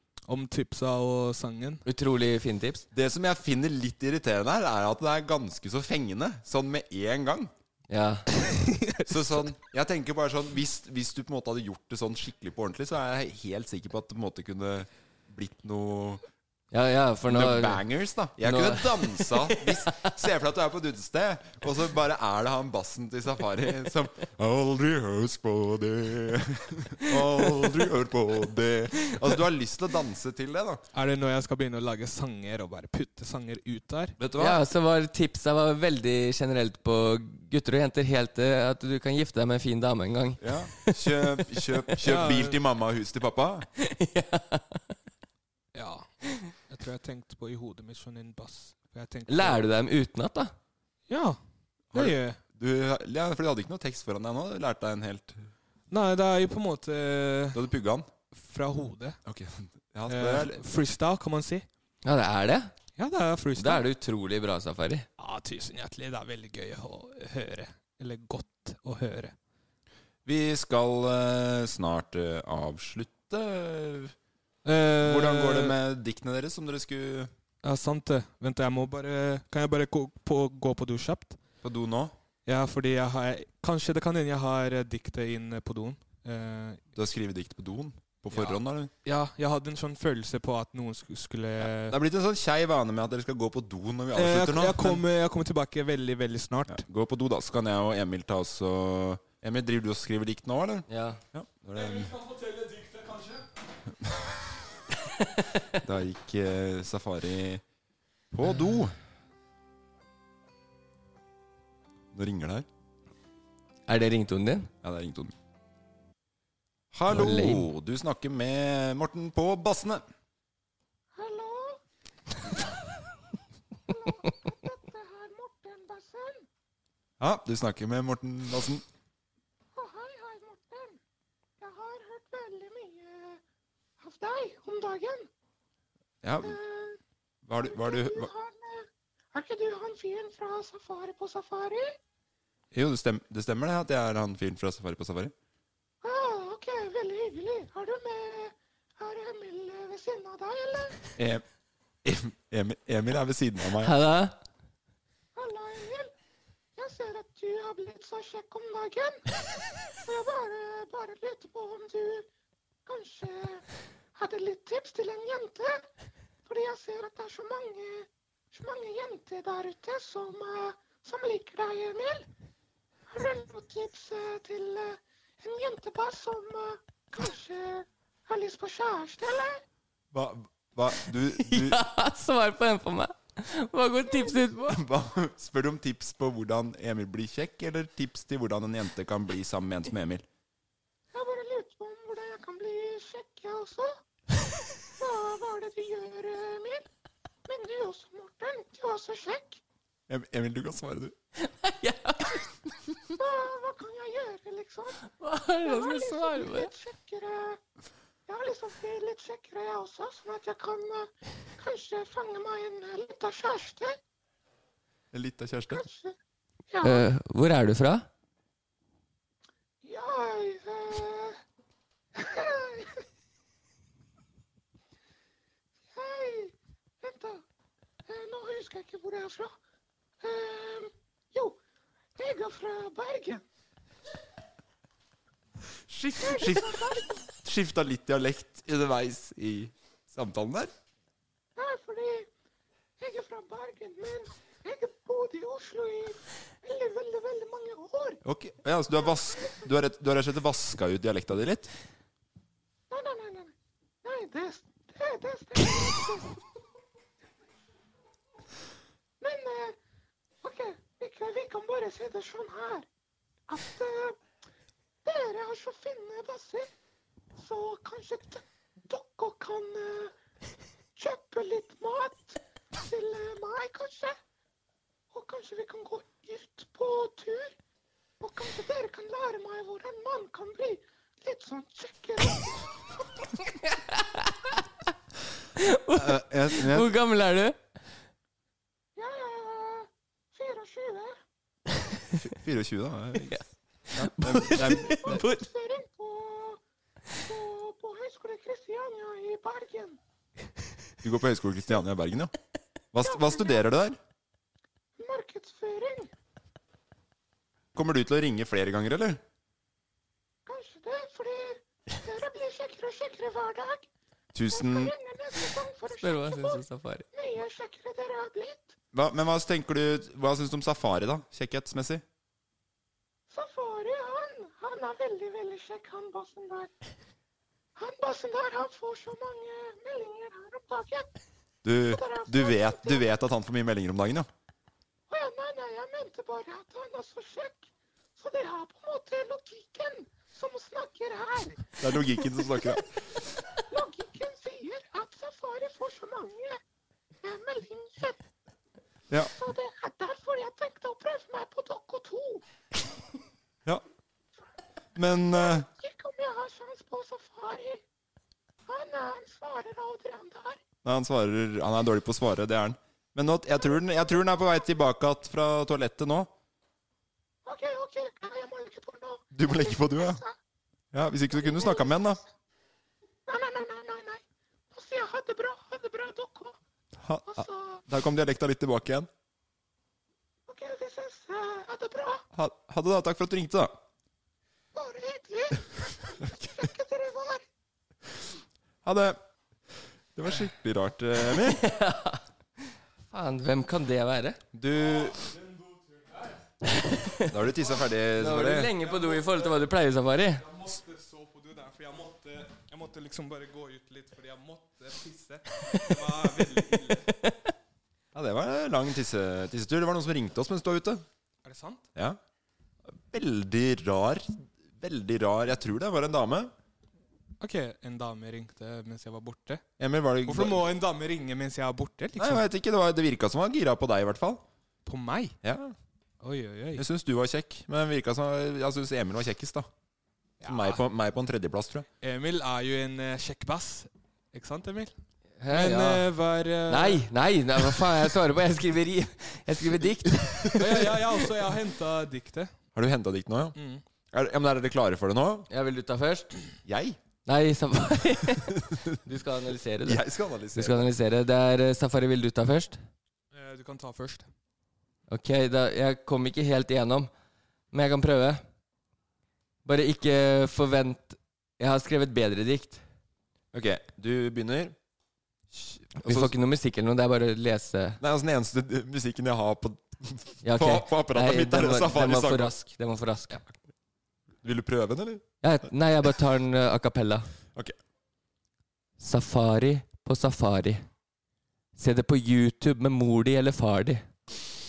om tipsa og sangen? Utrolig fine tips. Det som jeg finner litt irriterende her, er at det er ganske så fengende. Sånn med en gang. Ja. så sånn, jeg tenker bare sånn hvis, hvis du på en måte hadde gjort det sånn skikkelig på ordentlig, så er jeg helt sikker på at det på en måte kunne blitt noe Ja, ja, for nå Noe bangers, da. Jeg Nå- kunne dansa. Hvis, se for deg at du er på et utested, og så bare er det han bassen til Safari som Aldri husk på det, aldri hør på det Altså, du har lyst til å danse til det, da. Er det når jeg skal begynne å lage sanger og bare putte sanger ut der? Vet Ja, altså. så var tipsa var veldig generelt på gutter og jenter helt til at du kan gifte deg med en fin dame en gang. Ja. Kjøp, kjøp, kjøp bil til mamma og hus til pappa. Ja. Jeg tror jeg tenkte på i hodet mitt sånn en bass. For jeg tenkte- Lærer du dem utenat, da? Ja. Det Har du- gjør jeg. Du, ja, for du hadde ikke noe tekst foran deg nå? Du lærte deg en helt Nei, det er jo på en måte eh, Du hadde pugga den? fra hodet. Ok. Ja, det Eh, er- freestyle, kan man si. Ja, det er det. Ja, det er Da freestyle. er det utrolig bra safari. Ja, tusen hjertelig. Det er veldig gøy å høre. Eller godt å høre. Vi skal eh, snart eh, avslutte. Eh, Hvordan går det med diktene deres, som dere skulle Ja, sant det. Vent, jeg må bare Kan jeg bare gå på, gå på do kjapt? på do nå? Ja, fordi jeg har Kanskje det kan hende jeg har eh, diktet inn eh, på doen. Eh, Du har skrevet dikt på doen? På Ja. forhånd, eller? ja, jeg hadde en sånn følelse på at noen sk- skulle Det er blitt en sånn kjei vane med at dere skal gå på do når vi Eh, jeg, avslutter nå. jeg, kommer, jeg kommer tilbake veldig, veldig snart. Men gå på do, da. Så kan jeg og Emil ta oss og Emil, driver du og skriver dikt nå, eller? Ja. Ja. Da, er det- kan fortelle diktet, kanskje? da gikk eh, Safari på Eh. do. Nå ringer det her. Er det ringtonen din? Ja, det er ringtonen. Hallo! Det var lame. Du snakker med Morten på Bassene. Hallo? Hallo, dette her Morten Bassen. Ja, du snakker med Morten Bassen. Å, hei, hei, Morten. Jeg har hørt veldig mye av deg om dagen. Ja, Eh, hva har du, hva har du hva? han, eh, er ikke du han fyren fra Safari på Safari? Jo, det stemmer, det stemmer det, at jeg er han fyren fra Safari på Safari. Ja, Oh, ok, veldig hyggelig. Er du med Er Emil eh, ved siden av deg, eller? Em- Em- Emil, Emil er ved siden av meg. Hallo? Halla, Emil. Jeg ser at du har blitt så kjekk om dagen. Så jeg bare, bare lurte på om du kanskje hadde litt tips til en jente. Fordi jeg ser at det er så mange, så mange jenter der ute som, eh, som liker deg, Emil. Har du noen tips eh, til eh, en jente bare som eh, kanskje har lyst på kjæreste, eller? Hva, hva du, du Ja, svar på den for meg! Hva går tipset ut på? hva, Spør du om tips på hvordan Emil blir kjekk, eller tips til hvordan en jente kan bli sammen med en som Emil? Jeg bare lurte på om hvordan jeg kan bli kjekk, jeg også. Hva hva er det du gjør, Emil? Men du også, Morten. Du er også kjekk. Em- Emil, du kan svare, du. Hva, hva kan jeg gjøre, liksom? Hva er det Jeg har du lyst til å svarer bli på? litt kjekkere. Jeg har lyst til å bli litt kjekkere, jeg også, sånn at jeg kan eh, kanskje fange meg en eh, liten kjæreste. Litt av kjæreste. Kanskje. Ja, Eh, hvor er du fra? ja eh, Hei! Vent, da. Eh, nå husker jeg ikke hvor jeg er fra. Um, Eh, jo, jeg er fra Bergen. Skift, skift, skifta litt dialekt underveis i samtalen der. Nei, fordi jeg er fra Bergen, men jeg har bodd i Oslo i veldig, veldig, veldig mange år. Ok, ja, altså, du, har vask, du, har rett, du har rett og slett vaska ut dialekta di litt? Nei, nei, nei, nei. nei. Nei, det, det, det stemmer ikke. Men eh, For vi kan bare si det sånn her at eh, dere har så fine basser, så kanskje d- dere kan eh, kjøpe litt mat til eh, meg, kanskje? Og kanskje vi kan gå ut på tur? Og kanskje dere kan lære meg hvordan man kan bli litt sånn kjekkere? Eh, Hvor gammel er du? Jeg er 24. 24, da. Ja. det er- det er- Hvor? På, på, på Høgskole Kristiania i Bergen. Du går på Høgskolen Kristiania i Bergen, ja? Hva, hva studerer du der? Markedsføring. Kommer du til å ringe flere ganger, eller? Kanskje det, fordi dere blir kjekkere og kjekkere hver dag. Tusen Ringe neste gang for å Spør hva jeg sjekke synes hvor om safari. mye kjekkere dere har blitt. hva, Men hva tenker du Hva syns du om safari, da? Kjekkhetsmessig? Safari, han, han er veldig, veldig kjekk, han bassen der. Han bassen der, han får så mange meldinger her om dagen. Du, du, vet, du vet at han får mye meldinger om dagen, ja? Å ja, nei, nei, jeg mente bare at han er så kjekk. Så det er på en måte logikken som snakker her. Det er logikken som snakker, ja. Logikken sier at Safari får så mange eh, meldinger. Ja. Så det er derfor jeg tenkte å prøve meg på dere to. ja. Men eh, Ikke om jeg har sjans på Safari. Han er en svarer aldri han der. Nei, han svarer Han er dårlig på å svare, det er han. Men nå, jeg, tror den, jeg tror den er på vei tilbake att fra toalettet nå. OK, OK, nei, jeg må legge på nå. Du må legge på, du, ja. ja hvis ikke så kunne du snakka med han, da. Nei, nei, nei, nei, nei. nei. Nå sier jeg ha det bra, ha det bra, dere. Ha, ha. Der kom dialekta litt tilbake igjen. OK, vi ses. eh, Ha det bra. Ha, ha det, da. Takk for at du ringte, da. Bare hyggelig. Kjekke dere var. Ha det. Det var skikkelig rart, eh, Emil. Faen, hvem kan det være? Du Da har du tissa ferdig, Nå var du Snorre. lenge på do i forhold til hva du pleier, Safari. Jeg måtte så på do der, for jeg måtte, jeg måtte liksom bare gå ut litt, fordi jeg måtte pisse. Det var veldig ille. Ja, det var en lang tisse, tissetur. Det var noen som ringte oss mens du var ute. Er det sant? Ja. Veldig rar. Veldig rar. Jeg tror det var en dame. OK, en dame ringte mens jeg var borte. Emil, var det Hvorfor må en dame ringe mens jeg er borte, Nei, jeg liksom? vet ikke. Det, var, det virka som han var gira på deg, i hvert fall. På meg? Ja. Oi, oi, oi. Jeg syns du var kjekk, men det virka som Jeg syns Emil var kjekkest, da. Så Meg, på, meg på en tredjeplass, tror jeg. Emil er jo en eh, kjekk bass. Ikke sant, Emil? Hæ, Men ja. eh, var eh, Nei, nei, nei, hva faen? Jeg svarer på Jeg skriver, i- jeg skriver dikt. Ja, ja, ja, ja, også, jeg har henta diktet. Har du henta dikt nå, ja? Mm. Er, ja, men er dere klare for det nå? Jeg vil du ta først? Jeg? Nei, Safari. Du skal analysere, du. Jeg skal Du analysere. skal analysere. Det er eh, Safari, vil du ta først? Eh, Du kan ta først. Ok, da, jeg kom ikke helt igjennom, men jeg kan prøve. Bare ikke forvent Jeg har skrevet bedre dikt. Ok, du begynner. Vi får ikke noe musikk eller noe, det er bare å lese. Nei, altså Den eneste d- musikken jeg har på, Ja, ok. på, på apparatet Nei, mitt, er den var- Den var Safari-sang. for rask. Den var for rask. Vil du prøve den, eller? Ja, nei, jeg bare tar den eh, a cappella. Ok. Safari på safari. Se det på YouTube med mor di eller far di.